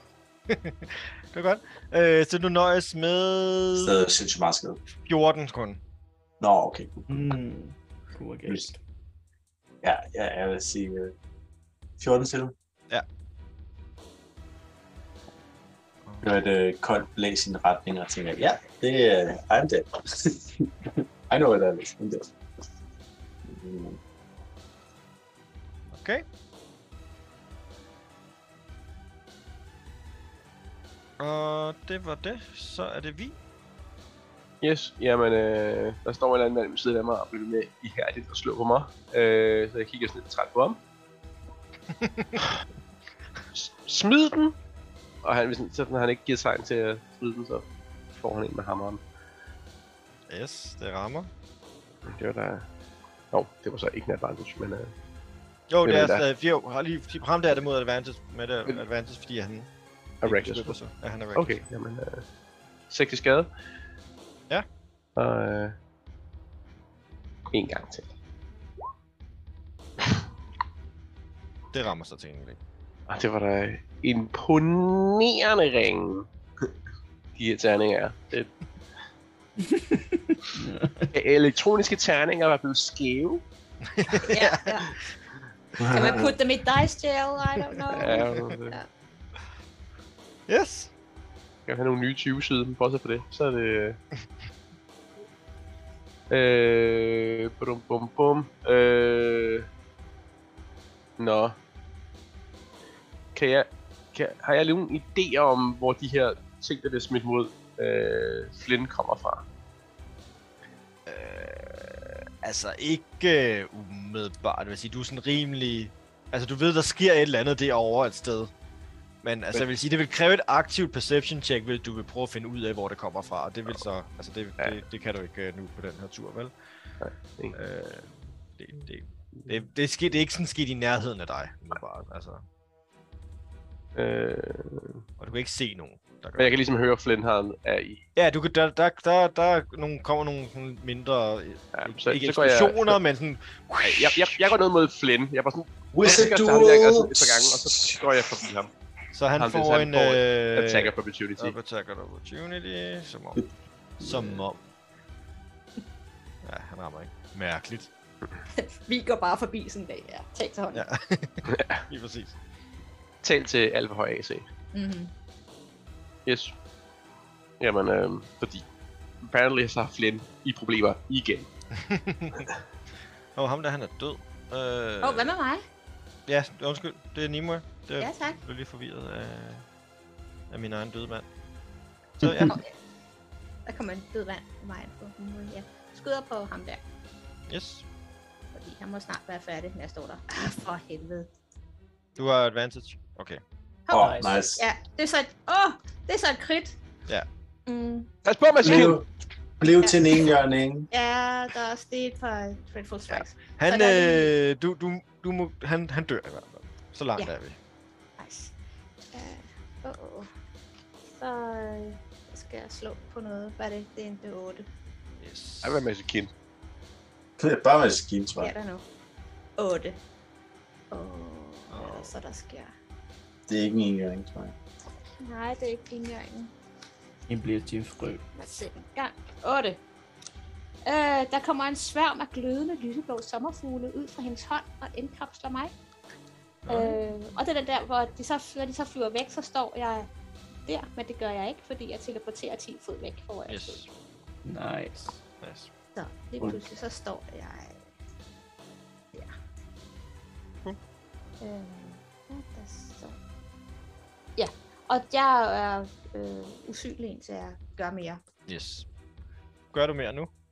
det var godt. Øh, så du nøjes med Stadig sindssygt meget skade. 14 kun. Nå, okay. Mm. Cool, okay. Lyst. Ja, ja, jeg vil sige... øh, 14 til du. Ja. Det var et øh, koldt blæs i en retning, og tænker, ja, det er... I'm dead. I know what that is. I'm dead. Mm. Okay. Og det var det. Så er det vi. Yes, jamen, øh, der står en eller anden mand ved siden af mig og bliver med ihærdigt og slår på mig. Øh, så jeg kigger sådan lidt træt på ham. S- Smid den! Og han, hvis han- så når han ikke giver tegn til at smide den, så får han en med hammeren. Yes, det rammer. Det var da... Jo, det var så ikke en advantage, men... Øh, Jo, Det det er er den der. stadig fire. Har lige ham der er det mod advantage, med det Men- advantage, fordi han... er ikke reckless. beskytter sig. Ja, han er reckless. Okay, jamen... Øh, 6 i skade. Ja. Og... Øh, en gang til. Det rammer sig til egentlig. Og Ah, det var da imponerende ringe. De her terninger. Det... Elektroniske terninger var blevet skæve. Ja, ja. Kan man putte dem i dice jail? I don't know. Ja, øh, Yes! kan have nogle nye 20 siden, bortset fra det. Så er det... øh, Øh... Bum bum bum. Øh... Nå. Kan jeg... Kan, har jeg nogen idé om, hvor de her ting, der bliver smidt mod øh, Flynn kommer fra? Altså, ikke øh, umiddelbart. Jeg vil sige, du er sådan rimelig... Altså, du ved, der sker et eller andet derovre et sted. Men altså, Men- jeg vil sige, det vil kræve et aktivt perception check, hvis du vil prøve at finde ud af, hvor det kommer fra. Og det vil så... Altså, det, Ja. det, det kan du ikke øh, nu på den her tur, vel? Nej, ikke. Øh, det, det, det, det, er sket, det er ikke sådan sket i nærheden af dig, umiddelbart. Altså, Øh, og du kan ikke se nogen, der gør men jeg kan ligesom høre, at Flynn har en, er i. Ja, du kan, der, der, der, der er nogle, kommer nogle sådan mindre, øh, Ja, så, så, ikke så går jeg, eksplosioner, men sådan... Nej, jeg, jeg, jeg går ned mod Flynn. Jeg var sådan, Wizard jeg til ham, Duel! jeg gør sådan et par gange, og så går jeg forbi ham. Så han, Jamen, det er får sådan, en... han får øh, Attack of opportunity. Up attack and opportunity, som om. Som om. Ja, han rammer ikke. Mærkeligt. Vi går bare forbi sådan der. Ja, tag til hånden. Ja. Lige præcis. Tal til alt for høj AC. Mm-hmm. Yes. Jamen, øh, fordi... Apparently så har Flynn i problemer igen. Og ham der, han er død. Øh, Åh, oh, hvad med mig? Ja, undskyld. Det er Nimue. Det er, Ja, tak. Jeg blev lige forvirret af, af min egen døde mand. Så ja, Der kommer en død vand på mig. På hovedet, ja. Skyder på ham der, yes. fordi han må snart være færdig, når jeg står der. Ah, for helvede. Du har advantage. Okay. Åh, oh, nice. Ja, det er så et, åh, det er så et krit. Ja. Mm, Pas på, maskinen! Blev, blev til en enhjørning. ikke? ja, der er også det er et par dreadful strikes. Ja. Han, Så der er øh, du, du, du må, han, han dør i hvert fald. Så langt Ja. er vi. Nice. Uh, oh, oh. Så øh, skal jeg slå på noget. Hvad er det? Det er en D8. Yes. Jeg vil maskinen. Det er bare med skin, tror Hvad er jeg. der nu? 8. Åh, hvad er der så, der sker? Det er ikke en enhjørning, tror jeg. Nej, det er ikke indgangen. En bliver til en frø. Lad os se en gang. 8. Øh, der kommer en sværm af glødende lyseblå sommerfugle ud fra hendes hånd og indkapsler mig. Øh, og det er den der, hvor de så, når de så flyver væk, så står jeg der, men det gør jeg ikke, fordi jeg teleporterer 10 fod væk, hvor jeg stod. Yes. Nice. Nice. Så lige Cool. pludselig så står jeg der. Cool. Øh, hvad der står? Ja, og jeg er øh, usynlig indtil jeg gør mere. Yes. Gør du mere nu?